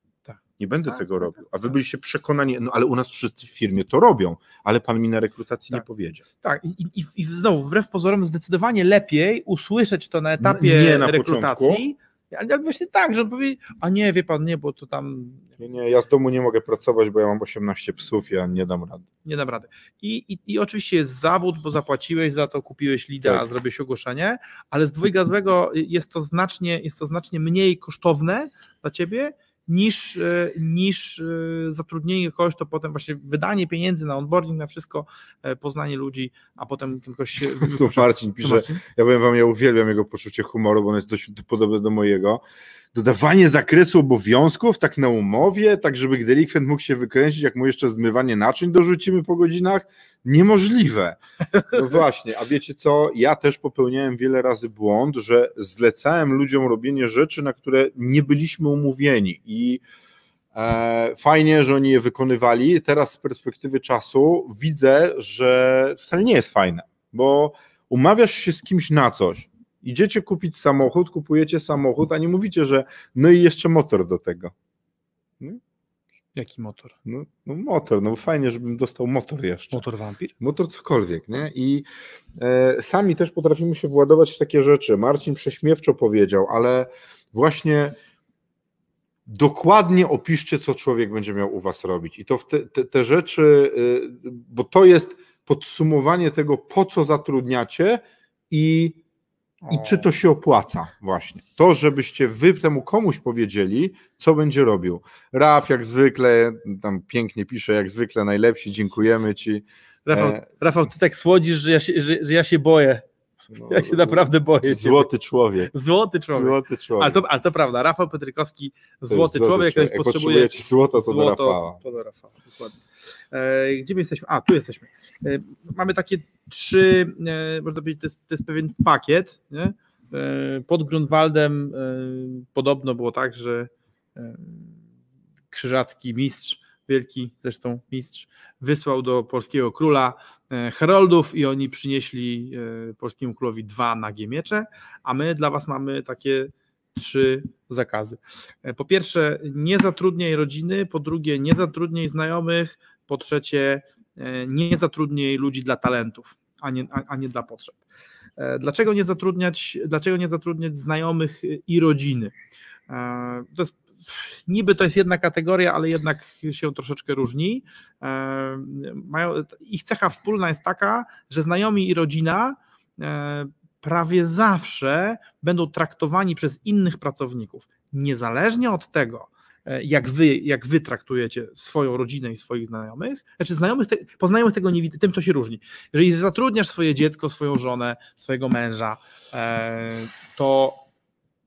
Nie będę Tak, tego tak, robił. tak, A wy tak. byliście przekonani, no ale u nas wszyscy w firmie to robią, ale pan mi na rekrutacji nie Tak. powiedział. Tak, i, i, i znowu, wbrew pozorom, zdecydowanie lepiej usłyszeć to na etapie nie na rekrutacji. Ale jak właśnie tak, że on powie, a nie, wie pan, nie, bo to tam Nie, nie, ja z domu nie mogę pracować, bo ja mam 18 psów, ja nie dam rady. nie dam rady. I, i, I oczywiście jest zawód, bo zapłaciłeś za to, kupiłeś lida, Tak. zrobiłeś ogłoszenie, ale z dwojga złego jest to znacznie, jest to znacznie mniej kosztowne dla ciebie niż, e, niż e, zatrudnienie kogoś, to potem właśnie wydanie pieniędzy na onboarding, na wszystko, e, poznanie ludzi, a potem ktoś się Tu Marcin pisze, Marcin? ja powiem wam, ja uwielbiam jego poczucie humoru, bo ono jest dość podobne do mojego. Dodawanie zakresu obowiązków, tak na umowie, tak żeby delikwent mógł się wykręcić, jak mu jeszcze zmywanie naczyń dorzucimy po godzinach, niemożliwe. No właśnie, a wiecie co, ja też popełniałem wiele razy błąd, że zlecałem ludziom robienie rzeczy, na które nie byliśmy umówieni i E, fajnie, że oni je wykonywali. Teraz z perspektywy czasu widzę, że wcale nie jest fajne, bo umawiasz się z kimś na coś. Idziecie kupić samochód, kupujecie samochód, a nie mówicie, że no i jeszcze motor do tego. Jaki motor? No, no motor, no fajnie, żebym dostał motor jeszcze. Motor wampir? Motor cokolwiek, nie? I e, sami też potrafimy się władować w takie rzeczy. Marcin prześmiewczo powiedział, ale właśnie dokładnie opiszcie, co człowiek będzie miał u was robić. I to te, te, te rzeczy, y, bo to jest podsumowanie tego, po co zatrudniacie i i czy to się opłaca właśnie. To, żebyście wy temu komuś powiedzieli, co będzie robił. Raf jak zwykle, tam pięknie pisze, jak zwykle najlepsi, dziękujemy ci. Rafał, e... Rafał ty tak słodzisz, że ja się, że, że ja się boję. No, ja się naprawdę boję. Złoty człowiek. Złoty człowiek. Złoty człowiek. Ale, to, ale to prawda, Rafał Petrykowski, złoty, złoty człowiek, człowiek. Jak potrzebuje złoto, to złoto, do Rafała. To do Rafała, dokładnie. E, gdzie my jesteśmy? A, tu jesteśmy. E, mamy takie trzy, e, można powiedzieć, to jest, to jest pewien pakiet. Nie? E, pod Grunwaldem e, podobno było tak, że e, krzyżacki mistrz wielki zresztą mistrz, wysłał do polskiego króla e, heroldów i oni przynieśli e, polskiemu królowi dwa nagie miecze, a my dla was mamy takie trzy zakazy. E, po pierwsze, nie zatrudniaj rodziny, po drugie, nie zatrudniaj znajomych, po trzecie, nie zatrudniaj ludzi dla talentów, a nie, a, a nie dla potrzeb. Dlaczego nie zatrudniać, dlaczego nie zatrudniać znajomych i rodziny? To jest niby to jest jedna kategoria, ale jednak się troszeczkę różni. E, mają, ich cecha wspólna jest taka, że znajomi i rodzina e, prawie zawsze będą traktowani przez innych pracowników, niezależnie od tego, e, jak wy, jak wy traktujecie swoją rodzinę i swoich znajomych, znaczy znajomych, te, tego nie widzę, tym to się różni. Jeżeli zatrudniasz swoje dziecko, swoją żonę, swojego męża, to